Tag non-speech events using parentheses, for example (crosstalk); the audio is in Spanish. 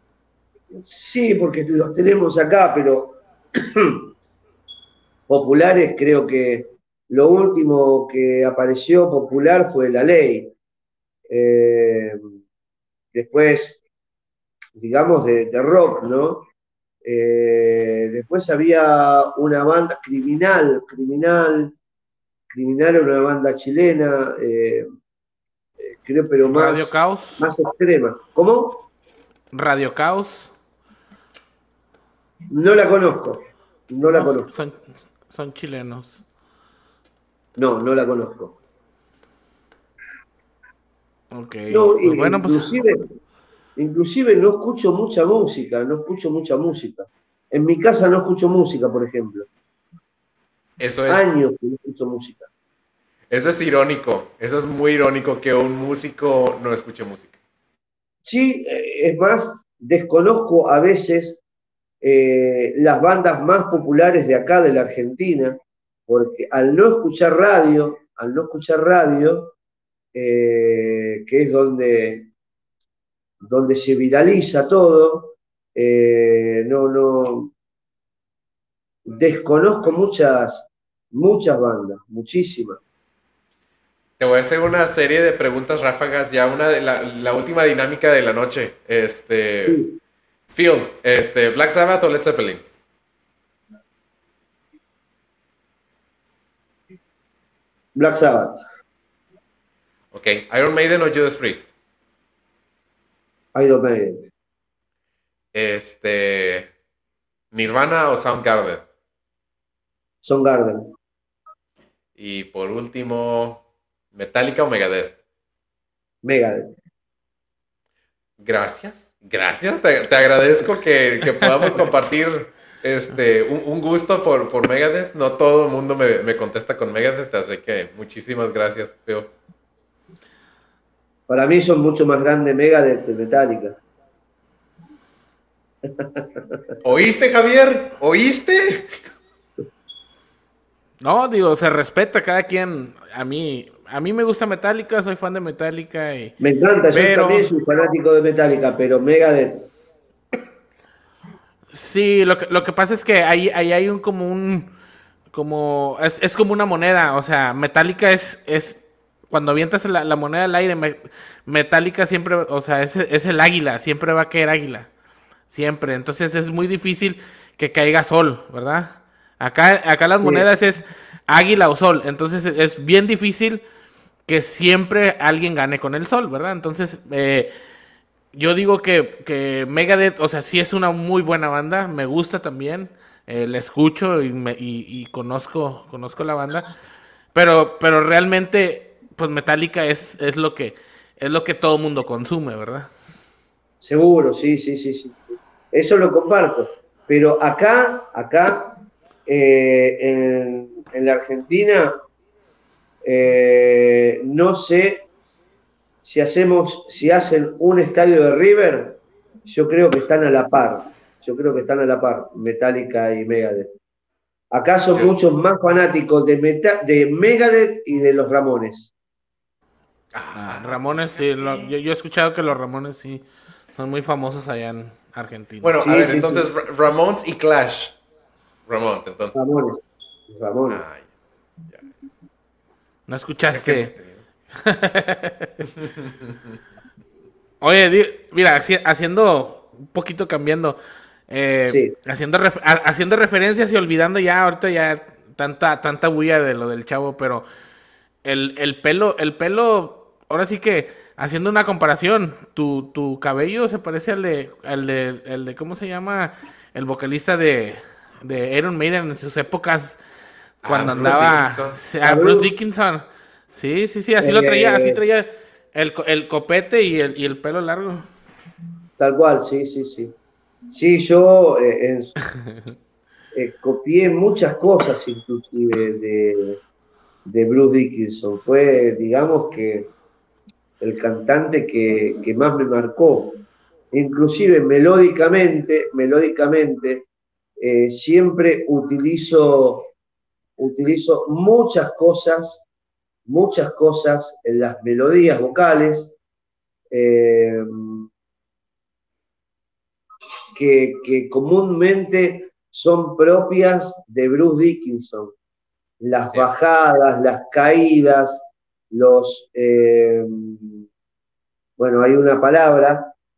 sí, porque los tenemos acá, pero (coughs) populares creo que lo último que apareció popular fue La Ley. Eh, después, digamos, de, rock, ¿no? Eh, después había una banda criminal, criminal, criminal era una banda chilena, eh, creo, pero más, Radio Caos. más extrema. ¿Cómo? Radio Caos. No la conozco, no la conozco. Son, chilenos. No, no la conozco. Ok. Pues bueno, pues, inclusive, inclusive no escucho mucha música, no escucho mucha música. En mi casa no escucho música, por ejemplo. Eso es. Años que no escucho música. Eso es irónico, eso es muy irónico que un músico no escuche música. Sí, eh, es más, desconozco a veces eh, las bandas más populares de acá, de la Argentina, porque al no escuchar radio, al no escuchar radio, eh, que es donde, donde se viraliza todo, no, no, desconozco muchas, muchas bandas, muchísimas. Te voy a hacer una serie de preguntas ráfagas, ya una de la, última dinámica de la noche. Este, Phil, este, Black Sabbath o Led Zeppelin? Black Sabbath. Ok, Iron Maiden o Judas Priest? Iron Maiden. Este, Nirvana o Soundgarden? Soundgarden. Y por último, ¿Metallica o Megadeth? Megadeth. Gracias, gracias. Te, agradezco que, podamos compartir este, un, gusto por, por, Megadeth. No todo el mundo me, contesta con Megadeth, así que muchísimas gracias, Peo. Para mí son mucho más grandes Megadeth que Metallica. ¿Oíste, Javier? ¿Oíste? No, digo, se respeta cada quien. A mí, a mí me gusta Metallica, soy fan de Metallica. Y, me encanta, yo también soy fanático de Metallica, pero Megadeth. Sí, lo que, lo que pasa es que ahí, ahí hay un como un. como. Es, como una moneda. O sea, Metallica es. es cuando avientas la, moneda al aire, Metallica siempre. O sea, es, es el águila, siempre va a caer águila. Siempre. Entonces es muy difícil que caiga sol, ¿verdad? Acá, acá las monedas es águila o sol. Entonces es bien difícil que siempre alguien gane con el sol, ¿verdad? Entonces, eh, yo digo que, que, Megadeth, o sea, sí es una muy buena banda, me gusta también, eh, la escucho y, conozco, conozco la banda, pero, pero realmente, pues Metallica es, es lo que es lo que todo mundo consume, ¿verdad? Seguro, sí, sí, sí, sí. Eso lo comparto. Pero acá, acá, eh, en, en la Argentina, eh, no sé si hacemos, si hacen un estadio de River, yo creo que están a la par. Yo creo que están a la par, Metallica y Megadeth. Acá son muchos más fanáticos de, de Megadeth y de los Ramones. Ah, Ramones, sí. yo, he escuchado que los Ramones sí son muy famosos allá en Argentina. Bueno, a ver, entonces Ramones y Clash. Ramones, entonces. Ramones. Ramones. No escuchaste. (laughs) Oye, mira, haciendo un poquito cambiando, eh, haciendo, haciendo referencias y olvidando ya ahorita ya tanta, tanta bulla de lo del chavo, pero el, el pelo, el pelo, ahora sí que haciendo una comparación, tu, tu cabello se parece al de, al de, el de, ¿cómo se llama? El vocalista de, de Iron Maiden en sus épocas cuando andaba a Bruce Dickinson. Sí, sí, sí, así lo traía, así traía el, el copete y el, y el, pelo largo. Tal cual, sí, sí, sí. Sí, yo eh, (laughs) eh, copié muchas cosas inclusive de, de, Bruce Dickinson. Fue, digamos que, el cantante que, que más me marcó. Inclusive melódicamente, melódicamente, eh, siempre utilizo, utilizo muchas cosas muchas cosas en las melodías vocales eh, que, comúnmente son propias de Bruce Dickinson. Las bajadas, las caídas, los... Eh, bueno, hay una palabra,